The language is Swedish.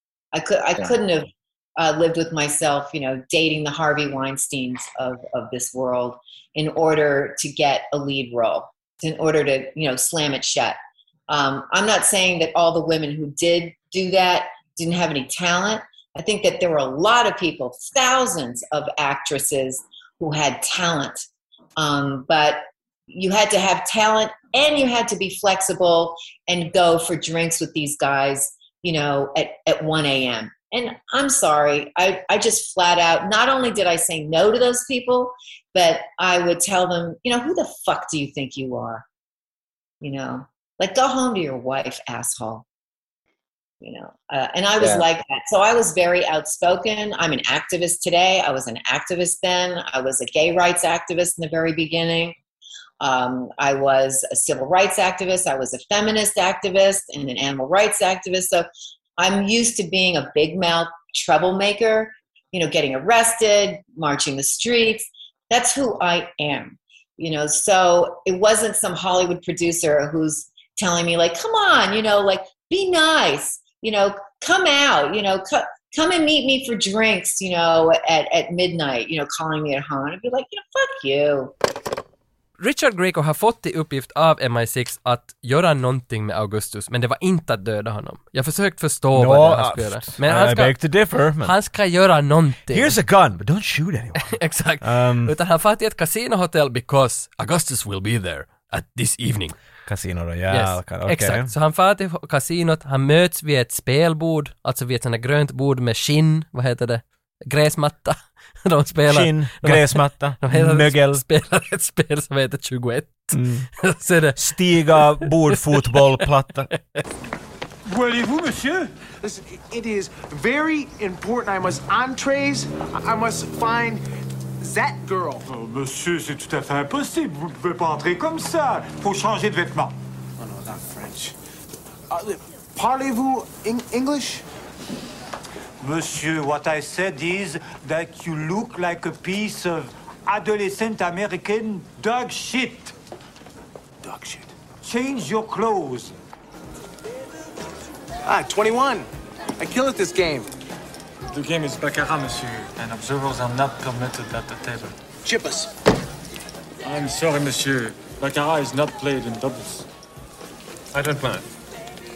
I could I Yeah. couldn't have uh, lived with myself, you know, dating the Harvey Weinsteins of of this world in order to get a lead role, in order to you know slam it shut. Um, I'm not saying that all the women who did do that didn't have any talent. I think that there were a lot of people, thousands of actresses who had talent, um, but you had to have talent and you had to be flexible and go for drinks with these guys, you know, at, at 1 a.m. And I'm sorry, I, I just flat out, not only did I say no to those people, but I would tell them, you know, who the fuck do you think you are? You know, like go home to your wife, asshole. You know, uh, and I was Yeah. like that. So I was very outspoken. I'm an activist today. I was an activist then. I was a gay rights activist in the very beginning. Um, I was a civil rights activist. I was a feminist activist and an animal rights activist. So I'm used to being a big mouth troublemaker, you know, getting arrested, marching the streets. That's who I am, you know. So it wasn't some Hollywood producer who's telling me, like, come on, you know, like, be nice, you know, come out, you know, co- come and meet me for drinks, you know, at, at midnight, you know, calling me at home. I'd be like, you know, fuck you. Richard Grieco har fått i uppgift av MI6 att göra någonting med Augustus, men det var inte att döda honom. Jag har försökt förstå No, vad det är han uh, ska göra. Men han I ska, beg to differ. men- han ska göra någonting. Here's a gun, but don't shoot anyone. Exakt. Um, Utan han far till ett kasinohotell because Augustus will be there at this evening. Casino Royale. kan- Ah, okej. Exakt. Så han far till kasinot, han möts vid ett spelbord, alltså vid ett sånt där grönt bord med skinn, vad heter det? Gräsmatta. De spelar... Skinn, de- gräsmatta, De heter, mögel, Mm. spelar ett spel som heter 21. Så är det stiga, bord, fotboll, platta. Listen, it is very important. I must entrees. I must find that girl. Oh, monsieur, c'est tout à fait impossible. Vous ne pouvez pas entrer comme ça. Faut changer de vêtements. Oh, no, not French. Uh, Parlez-vous in English? Monsieur, what I said is that you look like a piece of adolescent American dog shit. Dog shit. Change your clothes. Ah, 21. I kill at this game. The game is baccarat, monsieur, and observers are not permitted at the table. Chip us. I'm sorry, monsieur. Baccarat is not played in doubles. I don't mind.